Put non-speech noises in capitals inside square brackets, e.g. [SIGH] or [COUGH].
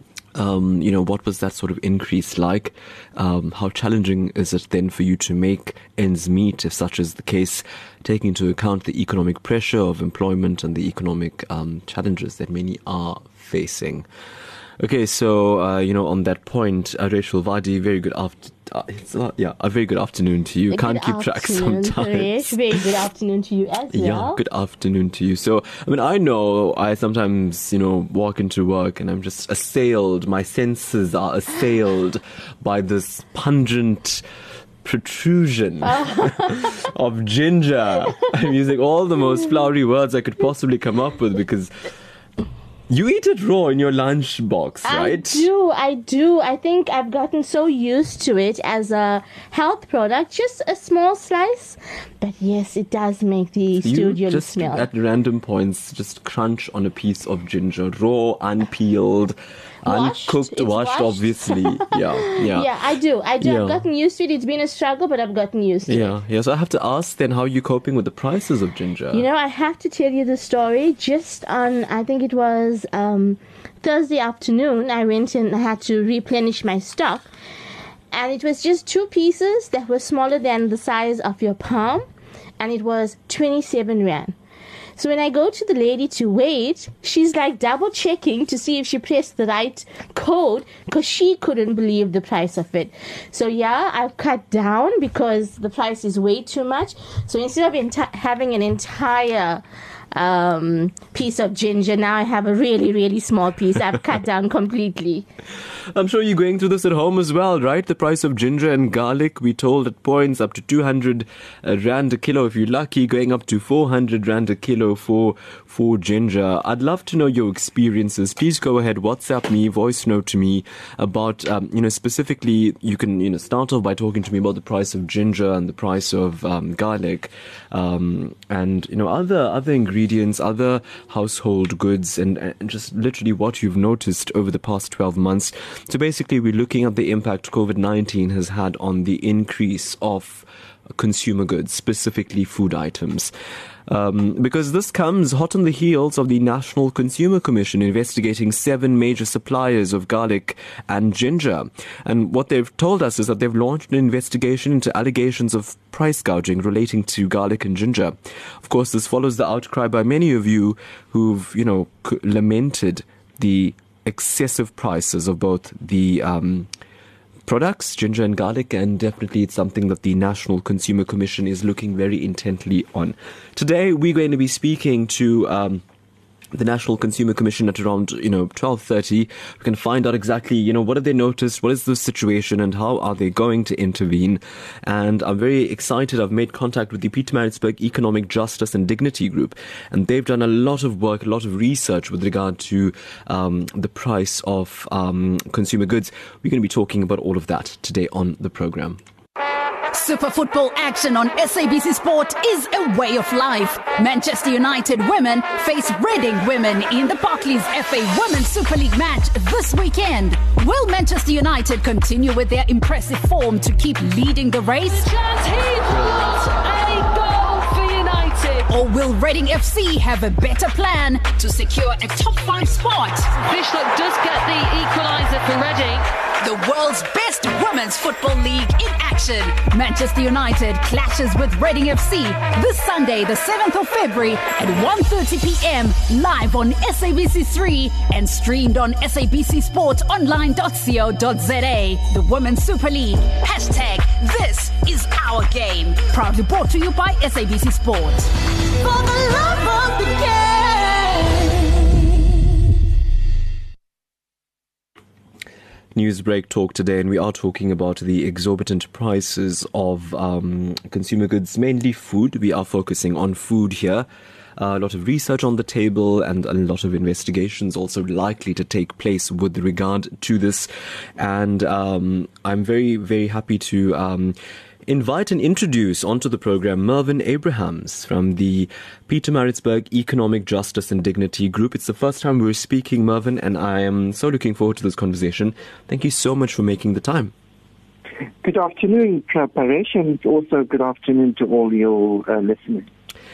Um, you know, what was that sort of increase like? Um, how challenging is it then for you to make ends meet if such is the case, taking into account the economic pressure of employment and the economic um, challenges that many are facing? Okay, so uh, you know, on that point, uh, Rachel Vadi, very good after. Uh, it's yeah, a very good afternoon to you. A Can't keep track sometimes. Very good afternoon to you as well. Yeah, good afternoon to you. So, I mean, I know I sometimes, you know, walk into work and I'm just assailed. My senses are assailed [LAUGHS] by this pungent protrusion [LAUGHS] of ginger. I'm using all the most flowery words I could possibly come up with because you eat it raw in your lunch box, I right? do, I do. I think I've gotten so used to it as a health product, just a small slice. But yes, it does make the You studio just smell. at random points just crunch on a piece of ginger, raw, unpeeled, Washed, uncooked, washed, washed. obviously. [LAUGHS] Yeah, yeah. yeah, I do. I do. Yeah. I've gotten used to it. It's been a struggle, but I've gotten used to it. Yeah, yeah. So I have to ask then, how are you coping with the prices of ginger? You know, I have to tell you the story. Just on, I think it was um, Thursday afternoon, I went and I had to replenish my stock. And it was just two pieces that were smaller than the size of your palm. And it was 27 Rand. So when I go to the lady to wait, she's like double checking to see if she pressed the right code because she couldn't believe the price of it. So yeah, I've cut down because the price is way too much. So instead of enti- having an entire um, piece of ginger, now I have a really, really small piece. I've cut down [LAUGHS] completely. I'm sure you're going through this at home as well, right? The price of ginger and garlic, we told at points up to 200 uh, rand a kilo if you're lucky, going up to 400 rand a kilo for for ginger. I'd love to know your experiences. Please go ahead, WhatsApp me, voice note to me about, um, you know, specifically. You can, you know, start off by talking to me about the price of ginger and the price of um, garlic, um, and you know, other other ingredients, other household goods, and, and just literally what you've noticed over the past 12 months. So basically, we're looking at the impact COVID 19 has had on the increase of consumer goods, specifically food items. Um, because this comes hot on the heels of the National Consumer Commission investigating seven major suppliers of garlic and ginger. And what they've told us is that they've launched an investigation into allegations of price gouging relating to garlic and ginger. Of course, this follows the outcry by many of you who've, you know, lamented the excessive prices of both the um, products, ginger and garlic, and definitely it's something that the National Consumer Commission is looking very intently on. Today, we're going to be speaking to. Um, the National Consumer Commission at around you know 12:30. We can find out exactly you know what have they noticed, what is the situation, and how are they going to intervene. And I'm very excited. I've made contact with the Pietermaritzburg Economic Justice and Dignity Group, and they've done a lot of work, a lot of research with regard to um, the price of um, consumer goods. We're going to be talking about all of that today on the program. Super football action on SABC Sport is a way of life. Manchester United women face Reading women in the Barclays FA Women's Super League match this weekend. Will Manchester United continue with their impressive form to keep leading the race? Or will Reading FC have a better plan to secure a top five spot? Bishop does get the equaliser for Reading. The world's best women's football league in action. Manchester United clashes with Reading FC this Sunday, the 7th of February at 1:30 p.m. live on SABC3 and streamed on SABC Sport sabcsportonline.co.za. The Women's Super League. Hashtag This is our game. Proudly brought to you by SABC Sport. For the love of the game. Newsbreak talk today, and we are talking about the exorbitant prices of um, consumer goods, mainly food. We are focusing on food here. Uh, a lot of research on the table and a lot of investigations also likely to take place with regard to this. And um, I'm very, very happy to um, invite and introduce onto the program Mervyn Abrahams from the Pietermaritzburg Economic Justice and Dignity Group. It's the first time we're speaking, Mervyn, and I am so looking forward to this conversation. Thank you so much for making the time. Good afternoon, Paresh, and also good afternoon to all your uh, listeners.